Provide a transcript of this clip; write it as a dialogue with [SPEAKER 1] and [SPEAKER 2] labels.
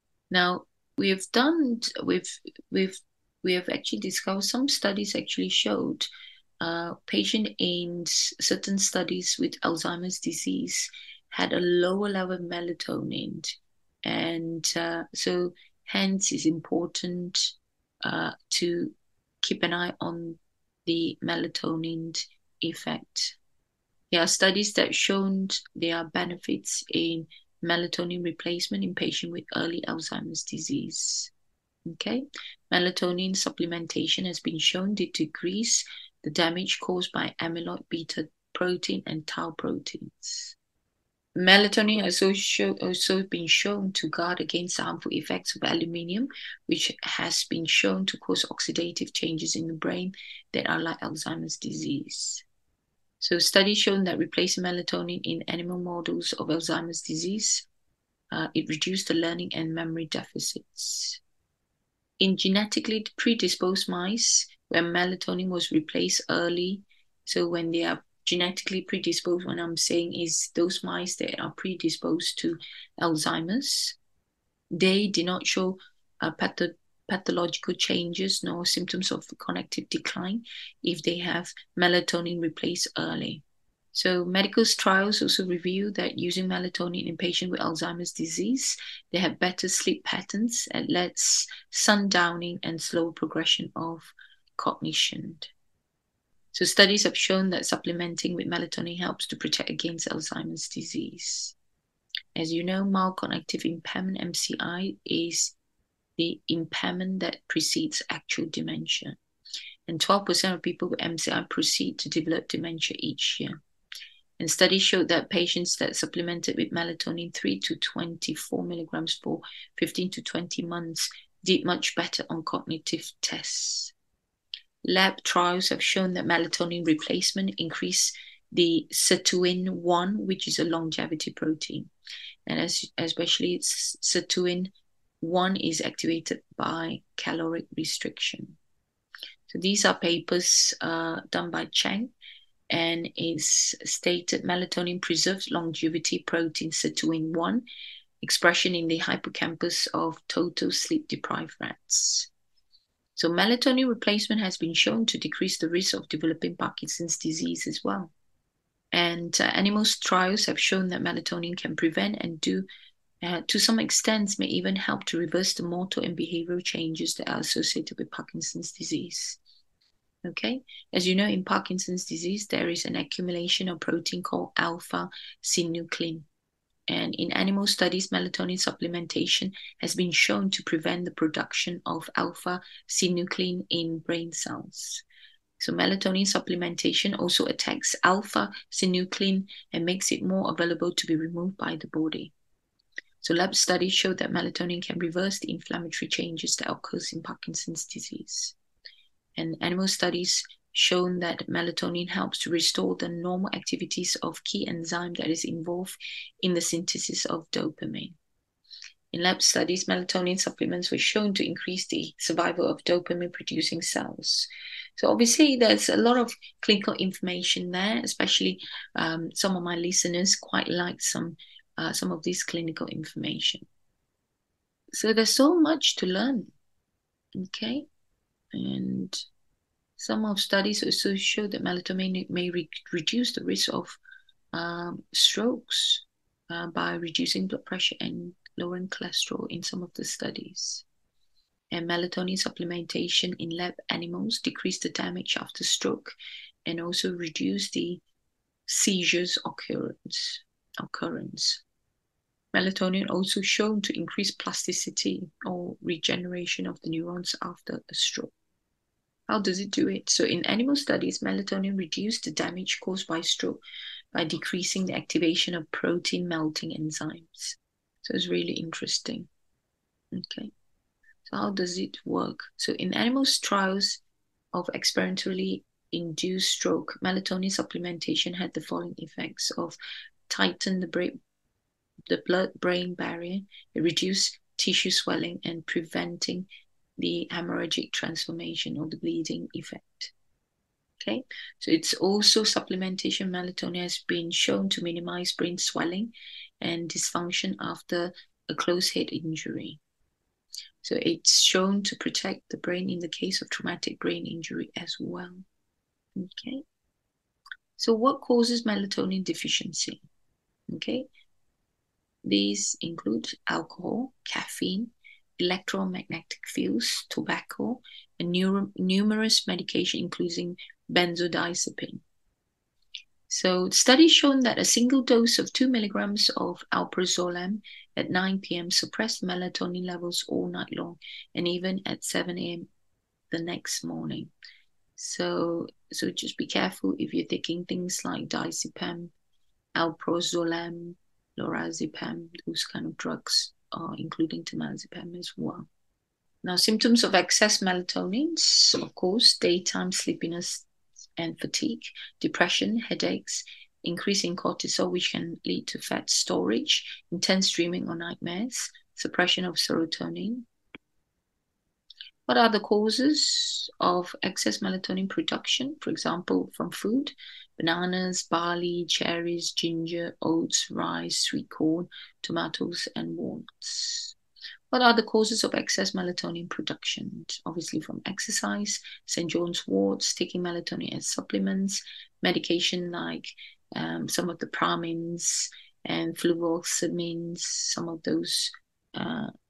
[SPEAKER 1] Now, we have done, we've, we've, we have actually discovered some studies actually showed uh, patient in certain studies with Alzheimer's disease had a lower level of melatonin. And uh, so hence it's important uh, to keep an eye on the melatonin effect. There are studies that shown there are benefits in melatonin replacement in patients with early Alzheimer's disease. Okay, melatonin supplementation has been shown to decrease the damage caused by amyloid beta protein and tau proteins. Melatonin has also, also been shown to guard against harmful effects of aluminium, which has been shown to cause oxidative changes in the brain that are like Alzheimer's disease. So, studies shown that replacing melatonin in animal models of Alzheimer's disease, uh, it reduced the learning and memory deficits. In genetically predisposed mice, where melatonin was replaced early, so when they are genetically predisposed, what I'm saying is those mice that are predisposed to Alzheimer's, they did not show a patho- pathological changes nor symptoms of cognitive decline if they have melatonin replaced early. So medical trials also reveal that using melatonin in patients with Alzheimer's disease, they have better sleep patterns and less sundowning and slower progression of cognition. So studies have shown that supplementing with melatonin helps to protect against Alzheimer's disease. As you know, mild cognitive impairment MCI is the impairment that precedes actual dementia. And 12% of people with MCI proceed to develop dementia each year. And studies showed that patients that supplemented with melatonin 3 to 24 milligrams for 15 to 20 months did much better on cognitive tests. Lab trials have shown that melatonin replacement increase the sirtuin-1, which is a longevity protein. And as, especially sirtuin-1 is activated by caloric restriction. So these are papers uh, done by Cheng and it's stated melatonin preserves longevity protein sirtuin-1 expression in the hippocampus of total sleep deprived rats. So melatonin replacement has been shown to decrease the risk of developing Parkinson's disease as well. And uh, animal trials have shown that melatonin can prevent and do, uh, to some extent, may even help to reverse the motor and behavioral changes that are associated with Parkinson's disease. Okay, as you know, in Parkinson's disease, there is an accumulation of protein called alpha synuclein. And in animal studies, melatonin supplementation has been shown to prevent the production of alpha synuclein in brain cells. So, melatonin supplementation also attacks alpha synuclein and makes it more available to be removed by the body. So lab studies showed that melatonin can reverse the inflammatory changes that occurs in Parkinson's disease. And animal studies shown that melatonin helps to restore the normal activities of key enzyme that is involved in the synthesis of dopamine. In lab studies, melatonin supplements were shown to increase the survival of dopamine producing cells. So, obviously, there's a lot of clinical information there, especially um, some of my listeners quite like some, uh, some of this clinical information. So, there's so much to learn. Okay. And some of studies also show that melatonin may re- reduce the risk of um, strokes uh, by reducing blood pressure and lowering cholesterol in some of the studies. And melatonin supplementation in lab animals decrease the damage after stroke and also reduce the seizures occurrence. occurrence. Melatonin also shown to increase plasticity or regeneration of the neurons after a stroke. How does it do it? So, in animal studies, melatonin reduced the damage caused by stroke by decreasing the activation of protein melting enzymes. So, it's really interesting. Okay. So, how does it work? So, in animals trials of experimentally induced stroke, melatonin supplementation had the following effects of tighten the brain the blood brain barrier, it reduced tissue swelling and preventing the hemorrhagic transformation or the bleeding effect. Okay, so it's also supplementation melatonin has been shown to minimize brain swelling and dysfunction after a closed head injury. So it's shown to protect the brain in the case of traumatic brain injury as well. Okay. So what causes melatonin deficiency? Okay. These include alcohol, caffeine, electromagnetic fields, tobacco, and numerous medication, including benzodiazepine. So studies shown that a single dose of 2 milligrams of alprazolam at 9 p.m. suppressed melatonin levels all night long and even at 7 a.m. the next morning. So, so just be careful if you're taking things like diazepam, alprazolam, lorazepam, those kind of drugs uh, including temazepam as well. Now, symptoms of excess melatonin, of course, daytime sleepiness and fatigue, depression, headaches, increasing cortisol, which can lead to fat storage, intense dreaming or nightmares, suppression of serotonin. What are the causes of excess melatonin production? For example, from food, bananas, barley, cherries, ginger, oats, rice, sweet corn, tomatoes, and walnuts. What are the causes of excess melatonin production? Obviously, from exercise, St. John's worts, taking melatonin as supplements, medication like um, some of the pramins and fluvoxamines, some of those uh,